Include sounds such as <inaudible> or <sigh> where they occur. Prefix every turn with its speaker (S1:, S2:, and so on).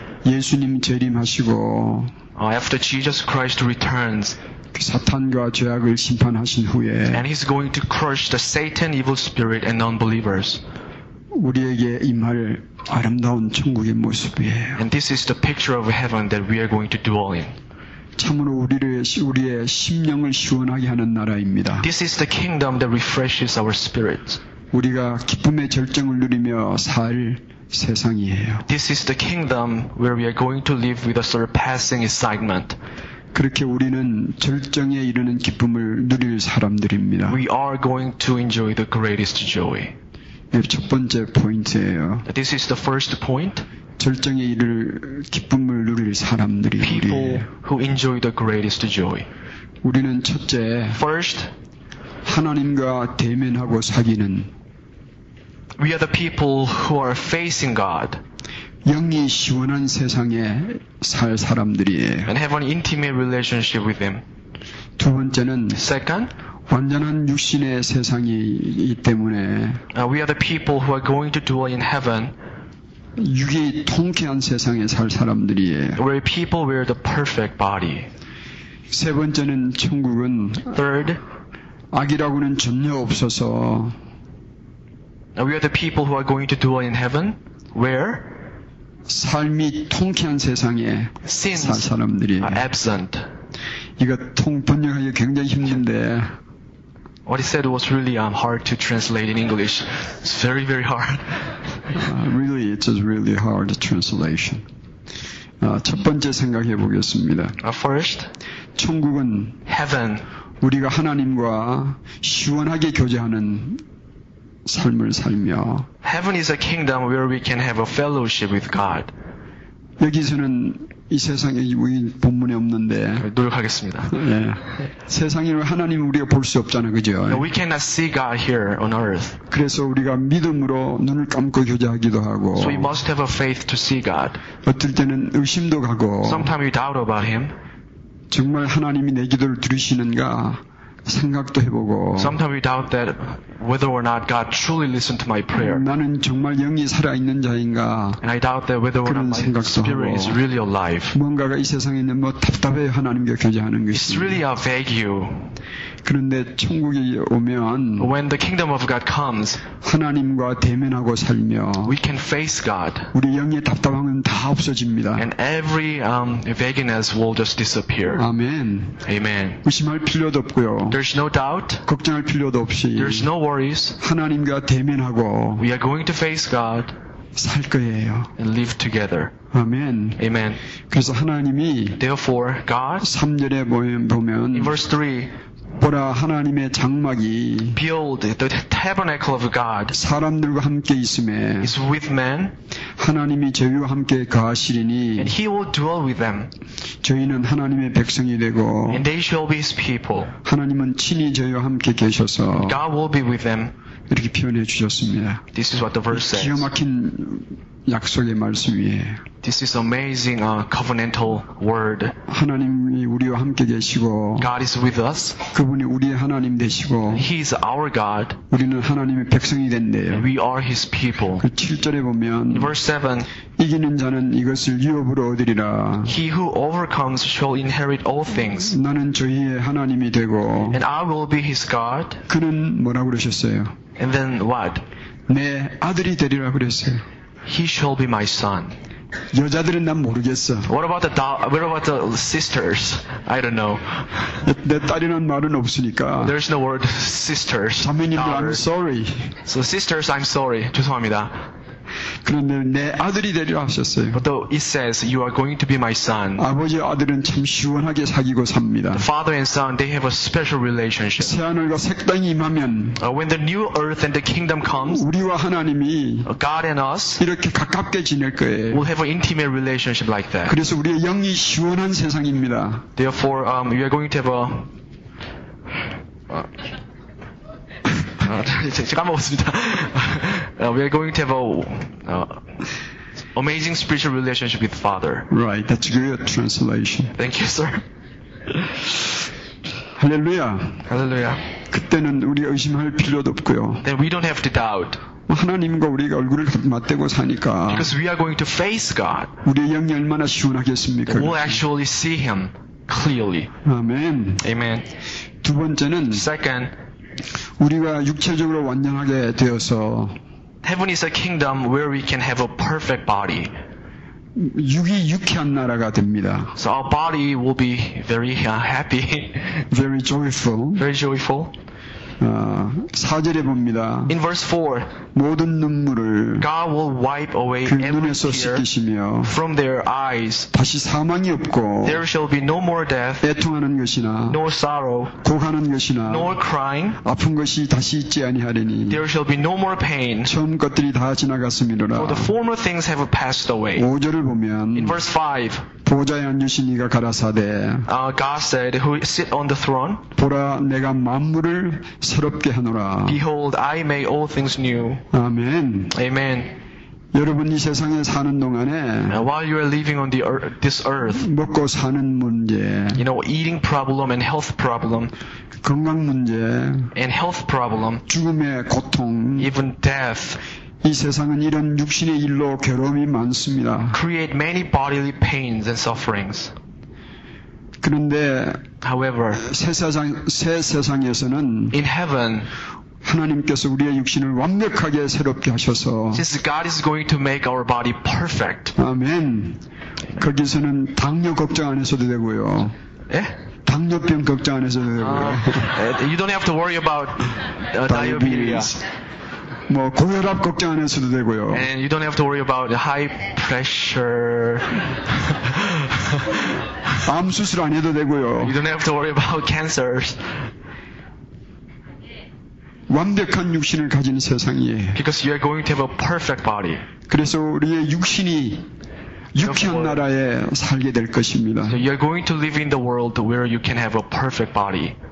S1: 예수님 재림하시고
S2: uh, after Jesus Christ returns
S1: 그 사탄과 죄악을 심판하신 후에
S2: and he's going to crush the Satan, evil spirit, and unbelievers.
S1: 우리에게 임할 아름다운 천국의 모습이에요.
S2: And this is the picture of heaven that we are going to dwell in.
S1: 참으로 우리를 우리의 심령을 시원하게 하는 나라입니다.
S2: This is the kingdom that refreshes our spirit.
S1: 우리가 기쁨의 절정을 누리며 살 세상이에요.
S2: This is the kingdom where we are going to live with a surpassing excitement.
S1: 그렇게 우리는 절정에 이르는 기쁨을 누릴 사람들입니다.
S2: We are going to enjoy the greatest joy.
S1: 네, 첫 번째 포인트예요.
S2: This is the first point.
S1: 절정에 이를 기쁨을 누릴 사람들이
S2: People
S1: 우리예요.
S2: who enjoy the greatest joy.
S1: 우리는 첫째
S2: First,
S1: 하나님과 대면하고 사귀는
S2: we are the people who are facing God
S1: 영이 시원한 세상에 살 사람들이에요.
S2: and have an intimate relationship with Him.
S1: 두 번째는
S2: Second,
S1: 완전한 육신의 세상이기 때문에
S2: uh, we are the people who are going to dwell in heaven
S1: 육이 통쾌한 세상에 살 사람들이에요.
S2: where people wear the perfect body.
S1: 세 번째는 천국은
S2: Third,
S1: 악이라고는 전혀 없어서
S2: uh, we are the people who are going to dwell in heaven where
S1: 삶이 통쾌한 세상에 살
S2: sins
S1: 사람들이에요.
S2: are absent.
S1: 이거 통 번역하기 굉장히 힘든데 아,
S2: What he said was really um, hard to translate in English. It's very, very hard.
S1: Uh, really, it's a really hard translation. 아, 첫 번째 생각해 보겠습니다.
S2: Uh, first,
S1: 천국은
S2: heaven.
S1: 우리가 하나님과 시원하게 교제하는 삶을 살며
S2: Heaven is a kingdom where we can have a fellowship with God.
S1: 여기서는 이 세상에 우리 본문에 없는데 <laughs>
S2: 노력하겠습니다.
S1: 예. 세상에 하나님 우리가 볼 수 없잖아,
S2: Now,
S1: 그죠?
S2: we cannot see God here on earth,
S1: 그래서 우리가 믿음으로 눈을 감고 교제하기도 하고
S2: so we must have a faith to see God.
S1: 어떨 때는 의심도 가고
S2: Sometimes we doubt about Him.
S1: 정말 하나님이 내 기도를 들으시는가 생각도 해보고
S2: Sometimes we doubt that whether or not God truly listened to my prayer,
S1: 나는 정말 영이 살아있는 자인가
S2: and I doubt that whether or not my spirit is really alive.
S1: 뭔가가 이 세상에 있는 뭐 답답해요 하나님과 교제하는
S2: It's
S1: 것이
S2: really a vacuum.
S1: 그런데 천국에 오면
S2: When the kingdom of God comes,
S1: 하나님과 대면하고 살며
S2: we can face God,
S1: 우리 영의 답답함은 다 없어집니다
S2: and every um, vagueness will just disappear.
S1: 아멘
S2: Amen.
S1: 의심할 필요도 없고요
S2: There's no doubt.
S1: 걱정할 필요도 없이
S2: There's no worries.
S1: 하나님과 대면하고
S2: We are going to face God
S1: 살 거예요
S2: and live together.
S1: 아멘
S2: Amen.
S1: 그래서 하나님이
S2: Therefore, God,
S1: 3절에 보면
S2: in verse 3,
S1: 보라 하나님의 장막이
S2: build the tabernacle of God
S1: 사람들과 함께 있음에
S2: is with men,
S1: 하나님이 저희와 함께
S2: and
S1: 거하시리니
S2: he will dwell with them,
S1: 저희는 하나님의 백성이 되고
S2: and they shall be his people.
S1: 하나님은 친히 저희와 함께 계셔서
S2: God will be with them.
S1: 이렇게 표현해 주셨습니다.
S2: This is what the verse
S1: 기가
S2: says.
S1: 막힌 약속의 말씀이에요.
S2: This is amazing uh, covenantal word.
S1: 하나님이 우리와 함께 계시고
S2: God is with us.
S1: 그분이 우리의 하나님 되시고
S2: He is our God.
S1: 우리는 하나님의 백성이 된대요.
S2: We are his people.
S1: 그 7절에
S2: In
S1: 보면
S2: verse 7,
S1: 이기는 자는 이것을 유업으로 얻으리라.
S2: he who overcomes shall inherit all things,
S1: 나는 저희의 하나님이 되고
S2: and I will be his God.
S1: 그는 뭐라고 그러셨어요?
S2: And then what?
S1: 내 아들이 되리라 그랬어요.
S2: He shall be my son.
S1: 여자들은 난 모르겠어.
S2: What about the da- what about the sisters? I don't know.
S1: 내 딸이란 말은 없으니까.
S2: There's no word <laughs> sisters.
S1: 자매님들 I'm
S2: daughters.
S1: sorry.
S2: So sisters, I'm sorry. 죄송합니다.
S1: 그런데 내 아들이 되리라 하셨어요.
S2: But though it says you are going to be my son,
S1: 아버지 아들은 참 시원하게 사귀고 삽니다.
S2: father and son, they have a special relationship.
S1: 새하늘과 색당이 임하면
S2: Uh, when the new earth and the kingdom comes,
S1: 우리와 하나님이
S2: uh, God and us
S1: 이렇게 가깝게 지낼 거예요.
S2: will have an intimate relationship like that.
S1: 그래서 우리의 영이 시원한 세상입니다.
S2: Therefore, um, we are going to have uh, a. <laughs> 아, 아, 제- 제가 까먹었습니다. Uh, we are going to have a uh, amazing spiritual relationship with Father.
S1: Right, that's good translation.
S2: Thank you, sir.
S1: 할렐루야.
S2: Hallelujah.
S1: 그때는 우리 의심할 필요도 없고요.
S2: Then we don't have to doubt.
S1: 하나님과 우리가 얼굴을 맞대고 사니까
S2: Because we are going to face God.
S1: 우리의 영이 얼마나 시원하겠습니까?
S2: We'll actually see Him clearly.
S1: 아멘.
S2: Amen.
S1: 두 번째는
S2: Second,
S1: 우리가 육체적으로 완전하게 되어서
S2: heaven is a kingdom where we can have a perfect body.
S1: 육이 유쾌한 나라가 됩니다.
S2: So our body will be very uh, happy, <laughs>
S1: Very joyful.
S2: very joyful.
S1: 아, 사절에 봅니다.
S2: In verse 4,
S1: 모든 눈물을
S2: God will wipe away
S1: 그
S2: every
S1: 눈에서
S2: tear
S1: 씻기시며
S2: from their eyes.
S1: 다시 사망이 없고
S2: There shall be no more death,
S1: 애통하는 것이나
S2: nor sorrow,
S1: 고하는 것이나
S2: nor crying.
S1: 아픈 것이 다시 있지 아니하리니
S2: There shall be no more pain,
S1: 처음 것들이 다
S2: for the
S1: 지나갔음이로라
S2: former things have passed away.
S1: 5절을
S2: In
S1: 보면
S2: verse 5,
S1: 보좌에 앉으신 이가 가라사대
S2: uh, God said, Who sit on the throne,
S1: 보라 내가 만물을 새롭게 하노라
S2: behold, I make all things new.
S1: 아멘
S2: Amen.
S1: 여러분 이 세상에 사는 동안에
S2: Now, while you are living on the earth, this earth,
S1: 먹고 사는 문제
S2: you know, eating problem and health problem
S1: 건강 문제
S2: and health problem,
S1: 죽음의 고통
S2: even death,
S1: 이 세상은 이런 육신의 일로 괴로움이 많습니다
S2: create many bodily pains and sufferings.
S1: 그런데
S2: However,
S1: 새 세상 새 세상에서는
S2: in heaven,
S1: 하나님께서 우리의 육신을 완벽하게 새롭게 하셔서
S2: since God is going to make our body perfect,
S1: 아멘. 거기서는 당뇨 걱정 안 했어도 되고요.
S2: eh?
S1: 당뇨병 걱정 안 했어도 되고요.
S2: Uh, you don't have to worry about uh,
S1: Diabetes.
S2: diabetes,
S1: 뭐 고혈압 걱정 안 했어도 되고요.
S2: and you don't have to worry about high pressure.
S1: 암 수술 안 해도 되고요.
S2: you don't have to worry about <laughs> cancers
S1: 완벽한 육신을 가진 세상이에요.
S2: because you are going to have a perfect body.
S1: 그래서 우리의 육신이 육현 나라에 살게 될 것입니다.
S2: You are going to live in the world where you can have a perfect body.